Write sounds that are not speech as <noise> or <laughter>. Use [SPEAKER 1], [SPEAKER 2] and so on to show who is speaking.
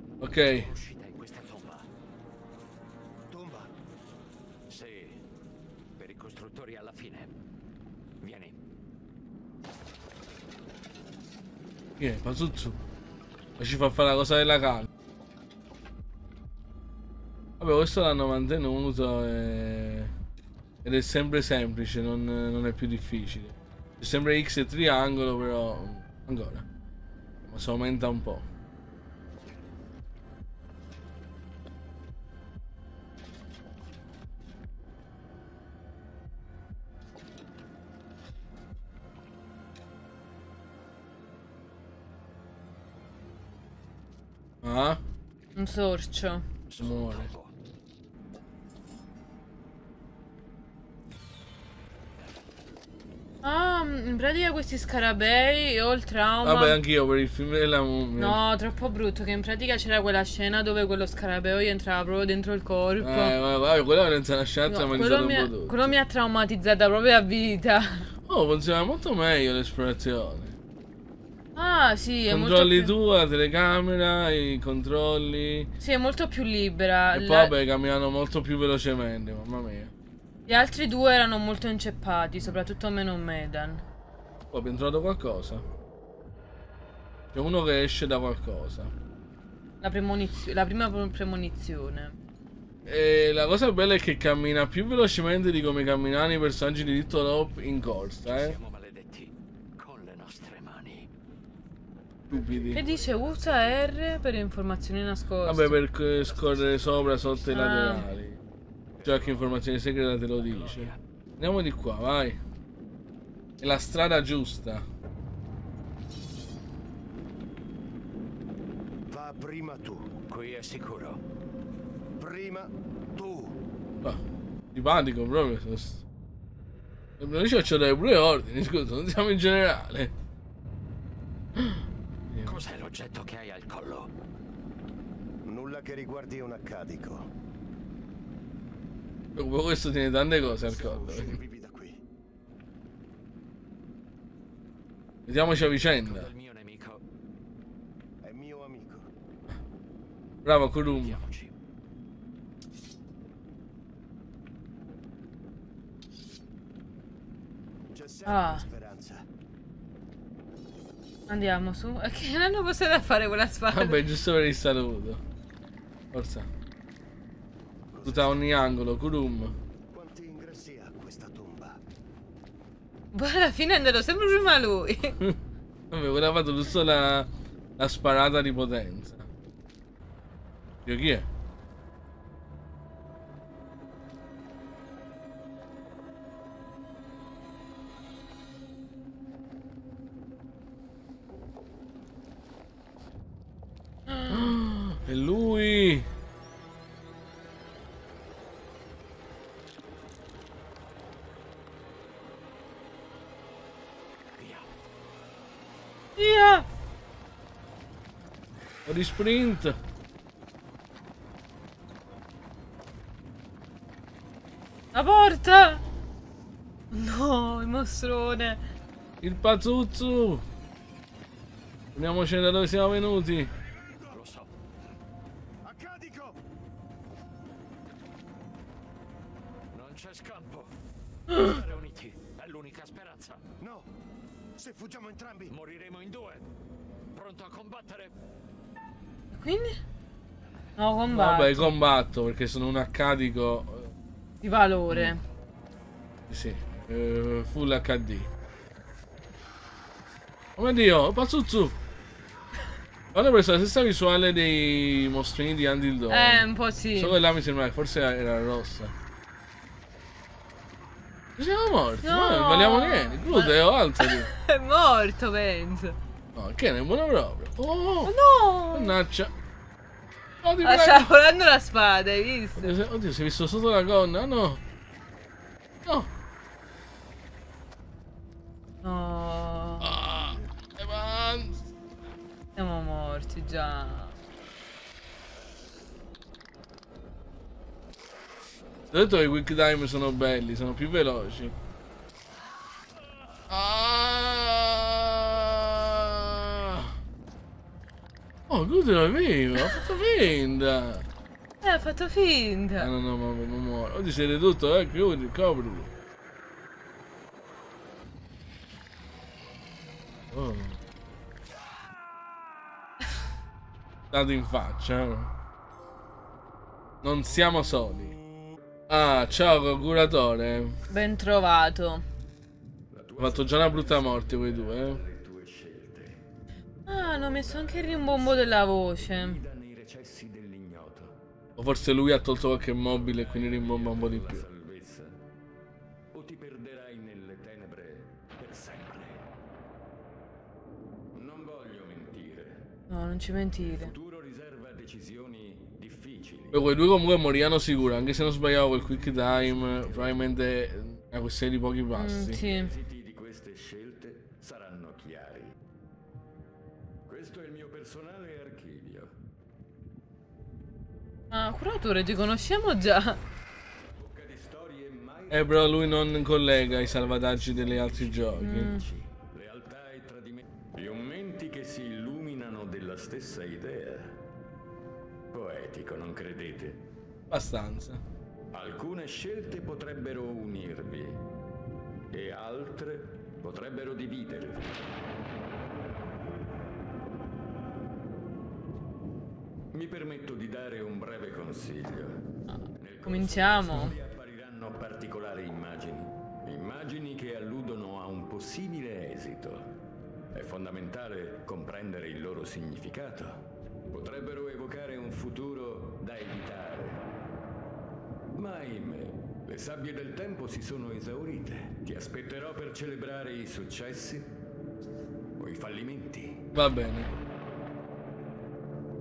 [SPEAKER 1] ok. Chi è? Pasuzzu. Ma ci fa fare la cosa della calma. Vabbè, questo l'hanno mantenuto e... ed è sempre semplice, non, non è più difficile. C'è sempre X e triangolo, però ancora. Ma si aumenta un po'.
[SPEAKER 2] Un sorcio.
[SPEAKER 1] muore.
[SPEAKER 2] Ah, in pratica questi scarabei ho il trauma.
[SPEAKER 1] Vabbè, anch'io per il film della mummia.
[SPEAKER 2] No, troppo brutto. Che in pratica c'era quella scena dove quello scarabeo gli entrava proprio dentro il corpo.
[SPEAKER 1] Eh, vabbè, quella pensa una scienza
[SPEAKER 2] No, quello,
[SPEAKER 1] un
[SPEAKER 2] mi ha, quello mi ha traumatizzata proprio a vita.
[SPEAKER 1] Oh, funziona molto meglio l'esplorazione.
[SPEAKER 2] Ah, sì, è molto
[SPEAKER 1] Controlli
[SPEAKER 2] più...
[SPEAKER 1] tu la telecamera, i controlli.
[SPEAKER 2] Sì, è molto più libera.
[SPEAKER 1] E
[SPEAKER 2] La-
[SPEAKER 1] poi vabbè, camminano molto più velocemente, mamma mia.
[SPEAKER 2] Gli altri due erano molto inceppati, soprattutto meno Medan.
[SPEAKER 1] Poi abbiamo trovato qualcosa. C'è uno che esce da qualcosa.
[SPEAKER 2] La, la prima pre- premonizione.
[SPEAKER 1] E la cosa bella è che cammina più velocemente di come camminano i personaggi di Little Hope in corsa, eh.
[SPEAKER 3] Siamo maledetti. Con le nostre mani.
[SPEAKER 1] Stupidi.
[SPEAKER 2] Che dice usa R per informazioni nascoste.
[SPEAKER 1] Vabbè, per scorrere sopra, sotto i
[SPEAKER 2] Ah.
[SPEAKER 1] laterali. Già che informazione segreta te lo dice. Andiamo di qua, vai. È la strada giusta.
[SPEAKER 4] Va prima tu.
[SPEAKER 3] Qui è sicuro.
[SPEAKER 4] Prima tu.
[SPEAKER 1] Ah, simpatico proprio. sono st- Non ci dare pure ordini, scusa, non siamo in generale.
[SPEAKER 3] Cos'è l'oggetto che hai al collo?
[SPEAKER 4] Nulla che riguardi un accadico.
[SPEAKER 1] Poi questo tiene tante cose al collo. Vediamoci a vicenda.
[SPEAKER 3] Del mio nemico.
[SPEAKER 4] È mio amico.
[SPEAKER 1] Bravo
[SPEAKER 4] sempre
[SPEAKER 2] Ah.
[SPEAKER 4] speranza.
[SPEAKER 2] Andiamo su. <laughs> E che non hanno possiamo fare quella spada?
[SPEAKER 1] Vabbè, giusto per il saluto. Forza. Tutta ogni angolo, Kurum.
[SPEAKER 4] Quanti ingressi ha questa tomba?
[SPEAKER 2] Poi alla fine è andato sempre prima lui. <laughs>
[SPEAKER 1] Vabbè, quella ha fatto giusto la, la sparata di potenza. Dio chi è? È Ho di sprint!
[SPEAKER 2] La porta! No, il mostrone.
[SPEAKER 1] Il Pazuzzu! Andiamocene da dove siamo venuti!
[SPEAKER 3] Lo so.
[SPEAKER 4] Accadico!
[SPEAKER 3] Non c'è scampo. Stare uniti è l'unica speranza.
[SPEAKER 4] No! Se fuggiamo entrambi!
[SPEAKER 3] Moriremo in due. Pronto a combattere?
[SPEAKER 2] Quindi? No, combatto.
[SPEAKER 1] Vabbè, combatto perché sono un accadico.
[SPEAKER 2] Di valore.
[SPEAKER 1] eh, Sì, eh, full HD. Oh mio dio, Pazuzzu! Hanno preso la stessa visuale dei mostrini di Until Dawn.
[SPEAKER 2] Eh, un po' sì.
[SPEAKER 1] Solo là mi sembra che forse era rossa. Siamo morti,
[SPEAKER 2] No.
[SPEAKER 1] no. non valiamo niente. Gluteo, alzati. <laughs>
[SPEAKER 2] È morto, penso.
[SPEAKER 1] No, che ne è buono proprio. Oh,
[SPEAKER 2] No!
[SPEAKER 1] mannaggia. Ti
[SPEAKER 2] Ah, stava volando la spada, hai visto?
[SPEAKER 1] Oddio, oddio, si è visto sotto la gonna? No. No.
[SPEAKER 2] No.
[SPEAKER 1] Ah, Evans.
[SPEAKER 2] Siamo morti già.
[SPEAKER 1] Ho detto che i quick time sono belli, sono più veloci. Ah! Oh, Good lo avevo, ho fatto finta.
[SPEAKER 2] Eh, ha fatto
[SPEAKER 1] Ah
[SPEAKER 2] finta.
[SPEAKER 1] no no, ma non muore. Oggi sei ridotto, eh, chiudi, copriti. Oh. Dato in faccia. eh. Non siamo soli. Ah, ciao concuratore.
[SPEAKER 2] Ben trovato.
[SPEAKER 1] Ho fatto già una brutta morte quei due, eh.
[SPEAKER 2] Hanno messo anche il rimbombo della voce.
[SPEAKER 1] O forse lui ha tolto qualche mobile e quindi rimbomba un po' di più.
[SPEAKER 2] No, non ci mentire.
[SPEAKER 5] Il futuro riserva decisioni difficili.
[SPEAKER 1] Beh, quei due comunque moriranno sicuro, anche se non sbagliavo quel quick time, probabilmente è una questione di pochi
[SPEAKER 2] Mm,
[SPEAKER 1] passi.
[SPEAKER 2] sì. Ah, curatore, ti conosciamo già.
[SPEAKER 1] Eh, però lui non collega i salvataggi degli altri giochi.
[SPEAKER 2] Mm.
[SPEAKER 5] Lealtà e tradimento. Più menti che si illuminano della stessa idea. Poetico, non credete?
[SPEAKER 1] Abbastanza.
[SPEAKER 5] Alcune scelte potrebbero unirvi e altre potrebbero dividervi. Mi permetto di dare un breve consiglio. Nel
[SPEAKER 2] Cominciamo.
[SPEAKER 5] appariranno particolari immagini, immagini che alludono a un possibile esito. È fondamentale comprendere il loro significato. Potrebbero evocare un futuro da evitare. Ma ahimè, le sabbie del tempo si sono esaurite. Ti aspetterò per celebrare i successi o i fallimenti.
[SPEAKER 1] Va bene.